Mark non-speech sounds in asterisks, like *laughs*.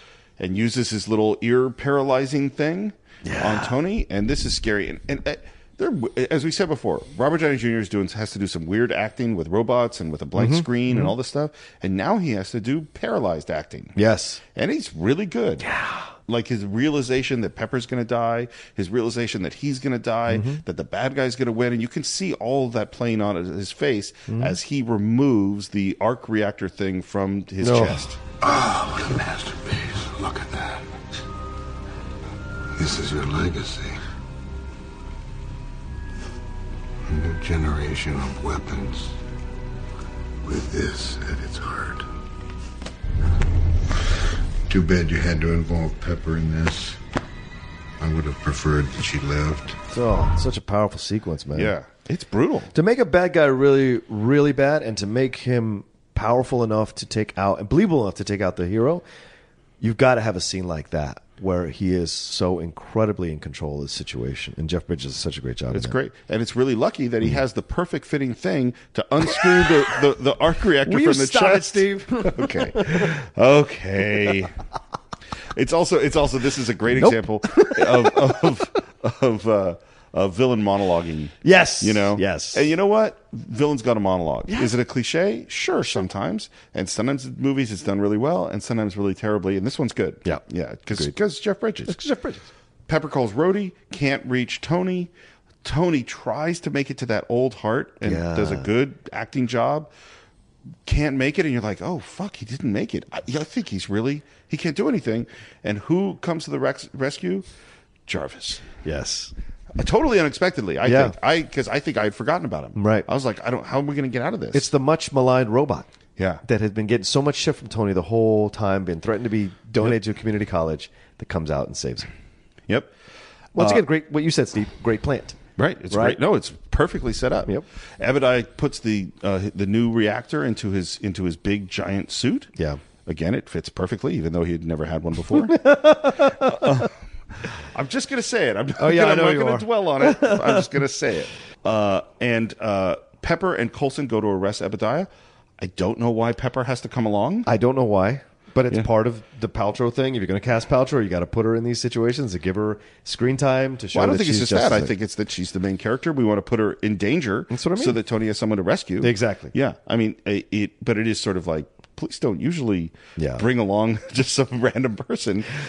and uses his little ear paralyzing thing on Tony, and this is scary. And, and uh, there, as we said before, Robert Downey Jr. is doing has to do some weird acting with robots and with a Mm-hmm. blank screen and all this stuff, and now he has to do paralyzed acting. Yes. and he's really good. Yeah. Like his realization that Pepper's going to die, his realization that he's going to die, Mm-hmm. that the bad guy's going to win, and you can see all of that playing on his face Mm-hmm. as he removes the arc reactor thing from his No. chest. Oh, what a masterpiece. Look at that. This is your legacy. A new generation of weapons with this at its heart. Too bad you had to involve Pepper in this. I would have preferred that she lived. So such a powerful sequence, man. Yeah, it's brutal. To make a bad guy really, really bad, and to make him powerful enough to take out and believable enough to take out the hero, you've got to have a scene like that where he is so incredibly in control of the situation. And Jeff Bridges does such a great job. It's great, and it's really lucky that he Mm-hmm. has the perfect fitting thing to unscrew the, the, the arc reactor Will from you the stop it, chest. Steve? *laughs* okay, okay. *laughs* It's also it's also this is a great Nope. example of of of, uh, of villain *laughs* monologuing. *laughs* Yes. you know. Yes. and you know what? Villain's got a monologue. Is it a cliche? Sure, sometimes, and sometimes in movies it's done really well, and sometimes really terribly. And this one's good. Yeah. yeah, because Agreed. because Jeff Bridges. Jeff Bridges. Pepper calls Rhodey, can't reach Tony. Tony tries to make it to that old heart and Yeah. does a good acting job. Can't make it, and you're like, oh fuck, he didn't make it. I, I think he's really he can't do anything. And who comes to the rex- rescue? Jarvis. Yes. Uh, totally unexpectedly, I Yeah. think. I because I think I had forgotten about him. Right. I was like, I don't. How am we going to get out of this? It's the much maligned robot. Yeah. that has been getting so much shit from Tony the whole time, been threatened to be donated to a community college, that comes out and saves him. Yep. Once again, great what you said, Steve. Great plant. Right. It's right. Great. No, it's perfectly set up. Yep. Abadai puts the uh, the new reactor into his into his big giant suit. Yeah. Again, it fits perfectly, even though he had never had one *laughs* before. Uh, I'm just gonna say it. I'm, not Oh, yeah, gonna- I know I'm you not gonna are. dwell on it. I'm just gonna say it. Uh, and uh, Pepper and Colson go to arrest Abadiah. I don't know why Pepper has to come along. I don't know why, but it's Yeah. part of the Paltrow thing. If you're going to cast Paltrow, you got to put her in these situations to give her screen time to show. Well, I don't that think it's she's just that. I justified. think it's that she's the main character. We want to put her in danger. That's what I mean. So that Tony has someone to rescue. Exactly. Yeah. I mean, it, it- but it is sort of like, please don't usually Yeah. bring along *laughs* just some random person.